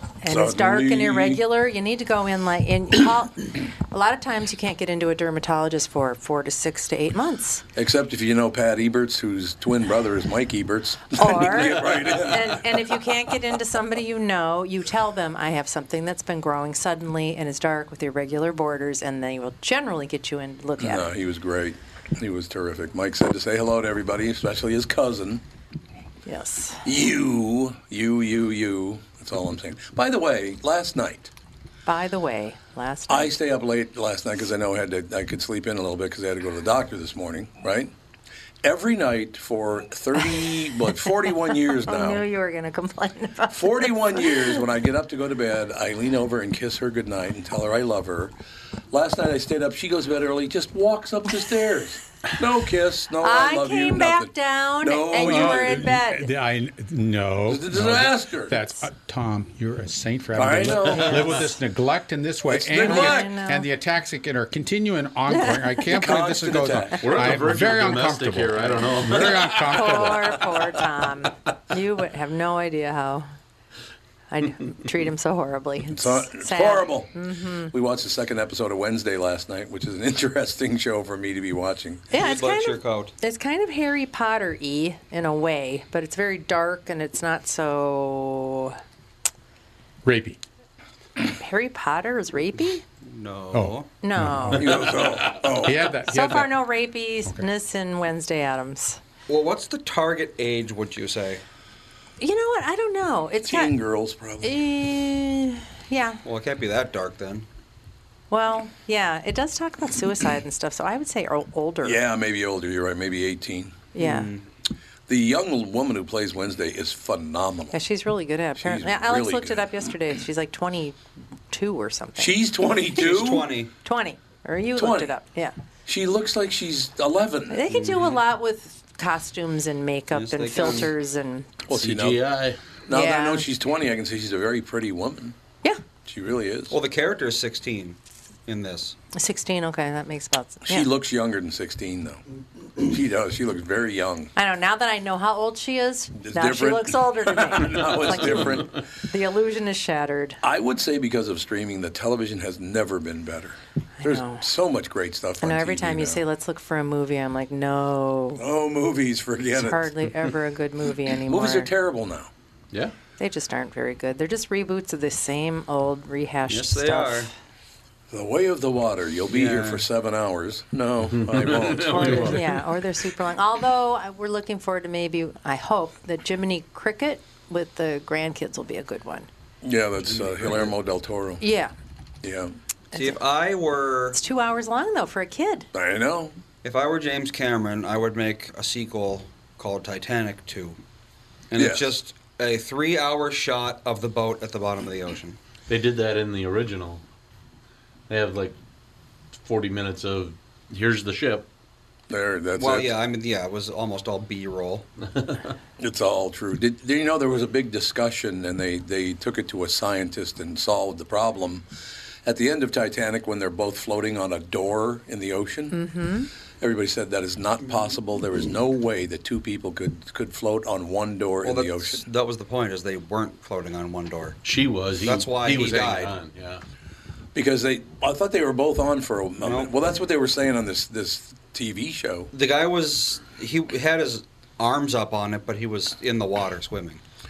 and is dark and Suddenly. irregular, you need to go in like and call. A lot of times you can't get into a dermatologist for four to six to eight months. Except if you know Pat Eberts, whose twin brother is Mike Eberts. Or Get right in. and, and if you can't get into somebody you know, you tell them I have something that's been growing suddenly and is dark with irregular borders, and they will generally get you in to look at No, it. he was great. He was terrific. Mike said to say hello to everybody, especially his cousin. Yes. You, you, you, you. That's all I'm saying. By the way, last night By the way, last I night, stay up late last night because I know I had to. I could sleep in a little bit because I had to go to the doctor this morning. Right. Every night for thirty, what, forty-one years I, knew now. you were going to complain about. Forty-one years. When I get up to go to bed, I lean over and kiss her goodnight and tell her I love her. Last night I stayed up. She goes to bed early. Just walks up the stairs. No kiss. No, I, I love you. came back nothing. down No, and you you were in didn't. bed. The- I no. Oh, It's a no, disaster. That's uh, Tom. You're a saint for I having to li- know. live with this neglect in this way, It's and, neglect. I The, know. and the attacks again are continuing ongoing. I can't believe this is Constant going on. attack. We're on the I'm verge of very domestic uncomfortable. here, I don't know. Very uncomfortable. Poor, poor Tom. You would have no idea how I treat him so horribly. It's, It's, hor- it's sad. Mm-hmm. Mm. horrible. We watched the second episode of Wednesday last night, which is an interesting show for me to be watching. Yeah, Good it's luck, kind, your of, coat. it's kind of Harry Potter y in a way, but it's very dark and it's not so. Rapey. Harry Potter is rapey? No. Oh. No. He goes, oh, oh. He had that. he So had far, that. no rapiness in Wednesday Adams. Well, what's the target age? Would you say? You know what? I don't know. It's Teen not. girls, probably. Eh, yeah. Well, it can't be that dark then. Well, yeah. It does talk about suicide and stuff, so I would say o- older. Yeah, maybe older. You're right. Maybe 18. Yeah. Hmm. The young woman who plays Wednesday is phenomenal. Yeah, she's really good at it. Apparently, She's Alex really looked good. it up yesterday. She's like 22 or something. She's 22. She's twenty. 20. Or you 20. looked it up. Yeah. She looks like she's 11. They can Mm-hmm. do a lot with costumes and makeup Yes, and they can. filters and Well, see, now, now CGI. that I Yeah. know she's 20, I can say she's a very pretty woman. yeah. She really is. Well, the character is sixteen in this. 16. Okay, that makes about sense. she looks younger than 16, though. She does. She looks very young. I know. Now that I know how old she is, It's now she different. looks older to me. Now it's Like- different. The illusion is shattered. I would say because of streaming, the television has never been better. There's know. so much great stuff. I know on every TV time you now. say, let's look for a movie, I'm like, no. "Oh, movies," forget It's it. hardly ever a good movie anymore. movies are terrible now. Yeah. They just aren't very good. They're just reboots of the same old rehashed Yes, stuff. they are. The Way of the Water. You'll be here Yeah. for seven hours. No, I won't. Or they're- yeah, or they're super long. Although I- we're looking forward to maybe, I hope, that Jiminy Cricket with the grandkids will be a good one. yeah, that's uh, Guillermo del Toro. Yeah. Yeah, See, if I were It's two hours long, though, for a kid. I know. if I were James Cameron, I would make a sequel called Titanic Two, and Yes. it's just a three-hour shot of the boat at the bottom of the ocean. They did that in the original. They have like 40 minutes of here's the ship. There, that's well, it. yeah, I mean, yeah, it was almost all B-roll. It's all true. Did, do you know there was a big discussion, and they, they took it to a scientist and solved the problem at the end of Titanic when they're both floating on a door in the ocean. Mm-hmm. Everybody said that is not possible. There is no way that two people could could float on one door Well, in the that's- ocean. that was the point is they weren't floating on one door. She was. He, That's why he was hanging died. On. Yeah. Because they, I thought they were both on for a moment. Nope. Well, that's what they were saying on this this TV show. The guy was he had his arms up on it, but he was in the water swimming.